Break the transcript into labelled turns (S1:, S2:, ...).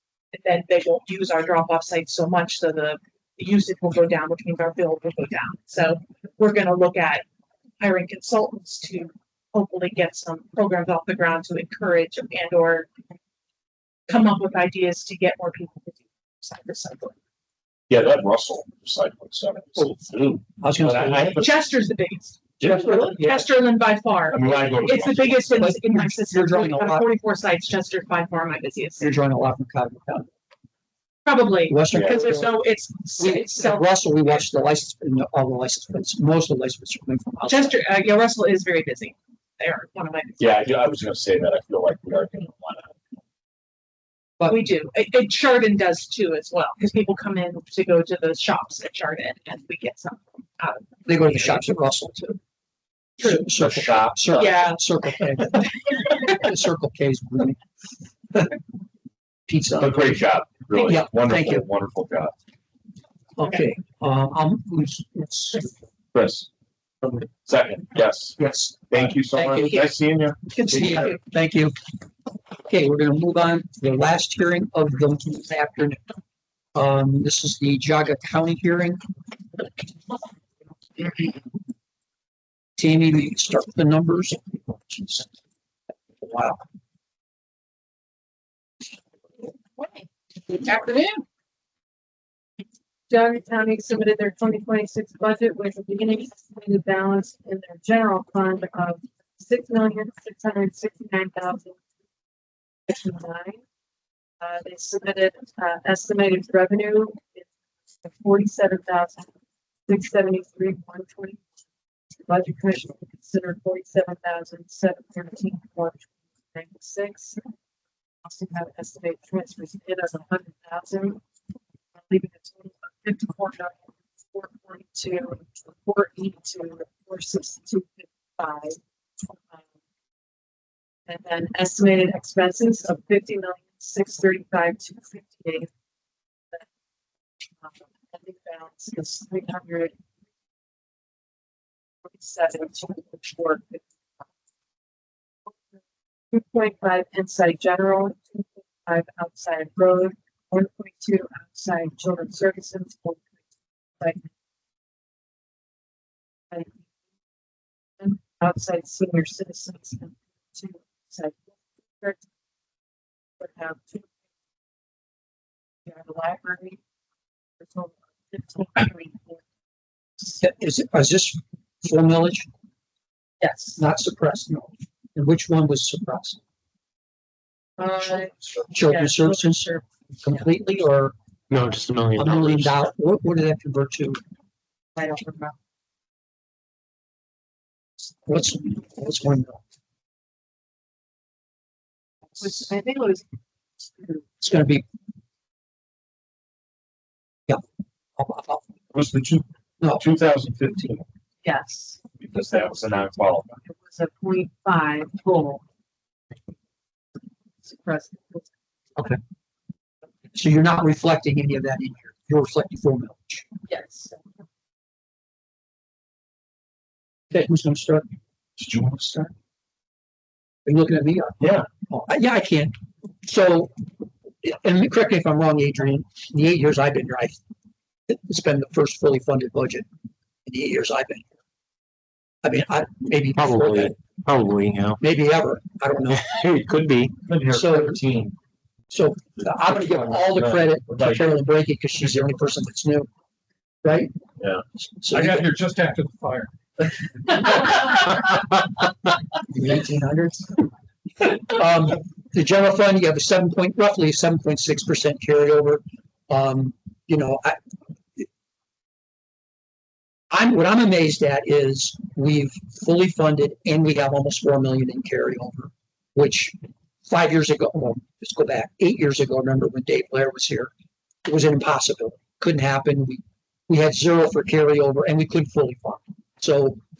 S1: And then they won't use our drop-off sites so much, so the usage will go down, which means our bill will go down. So we're gonna look at hiring consultants to hopefully get some programs off the ground to encourage and or come up with ideas to get more people to do site recycling.
S2: Yeah, that Russell recycling center.
S3: Oh,
S2: is new.
S3: I was gonna
S2: But I- I
S3: say,
S2: haven't-
S1: Chester's the biggest.
S3: Chesterland, yeah.
S1: Chesterland by far.
S2: I mean, I go. to
S1: It's the biggest in, in my system.
S3: You're drawing a
S1: Out of
S3: lot.
S1: Forty-four sites, Chester's by far my busiest,
S3: you're drawing a lot from Cotton County.
S1: probably,
S3: Western.
S2: Yeah.
S1: because there's no, it's,
S3: We,
S1: it's
S3: at
S1: so,
S3: Russell, we watched the license, and all the license plates, most of the license plates are coming from outside.
S1: Chester, uh, yeah, Russell is very busy. They are one of my,
S2: Yeah, I do- I was gonna say that. I feel like we are gonna wanna.
S3: But-
S1: we do. It, it Chardon does too as well, because people come in to go to the shops at Chardon and we get some.
S3: They go to the shops at Russell too.
S1: True.
S3: Cir- Circle, shop, circle,
S1: Yeah,
S3: Circle K. The Circle K's booming. Pizza.
S2: But great job, really.
S3: Yeah, thank you.
S2: Wonderful, wonderful job.
S3: Okay, um, I'll, let's- let's-
S2: Chris. Second, yes.
S3: yes.
S2: Thank you so
S3: Thank
S2: much.
S3: you.
S2: Nice seeing you.
S3: Good to see you. Thank you. Okay, we're gonna move on to the last hearing of the afternoon. Um, this is the Jaga County hearing. Tammy, we can start with the numbers. Wow,
S4: Good afternoon. Johnson County submitted their twenty twenty-six budget with a beginning estimated balance in their general fund of six million, six hundred sixty-nine thousand. Nine. Uh, they submitted, uh, estimated revenue of forty-seven thousand, six seventy-three, one twenty. Budget commission considered forty-seven thousand, seven thirteen, one ninety-six also have estimated transfers in as a hundred thousand. Leaving a total of fifty-four million, four forty-two, four eighty-two, four sixty-two, fifty-five. And then estimated expenses of fifty million, six thirty-five, two fifty-eight. Ending balance is three hundred. Forty-seven, two, four, fifty. Two point five inside general, two point five outside road, one point two outside children's services. 1.2 outside- and- and Outside senior citizens and two outside. district. But have two. You have a library. for a total of 15.4.
S3: is, it- is this full millage,
S4: Yes.
S3: not suppressed, no? And which one was suppressed?
S4: Uh,
S3: Children's
S4: yeah,
S3: services
S4: sure.
S3: completely or
S5: No, just a million
S3: a million
S5: dollars.
S3: dollar, what, what did that convert to?
S4: I don't remember.
S3: What's, what's one mil?
S4: It was- I think it was.
S3: It's gonna be. Yeah. I'll- I'll-
S2: Was the two,
S3: No.
S2: two thousand fifteen,
S4: Yes.
S2: because that was a non-qualified.
S4: it was a point five goal. Suppressed.
S3: So you're not reflecting any of that in here. You're reflecting full millage.
S4: Yes.
S3: Okay, who's gonna start?
S2: Did you want to start?
S3: Are you looking at me?
S2: Yeah.
S3: Oh, I- Yeah, I can. So, and correct me if I'm wrong, Adrian, in the eight years I've been here, I, it's been the first fully funded budget in the eight years I've been. here. I mean, I, maybe. before
S5: Probably,
S3: that,
S5: probably, you know.
S3: Maybe ever. I don't know.
S5: It could be.
S3: So-
S2: Thirteen.
S3: So I'm gonna give all the credit to Carolyn Brady because she's the only person that's new. Right?
S2: Yeah.
S3: So you
S2: here just after the fire.
S3: the eighteen hundreds. Um, the general fund, you have a seven point, roughly seven point six percent carryover. Um, you know, I. I'm, what I'm amazed at is we've fully funded and we have almost four million in carryover, which five years ago, well, let's go back, eight years ago, remember when Dave Blair was here? It was an impossibility. Couldn't happen. We, we had zero for carryover and we couldn't fully fund. So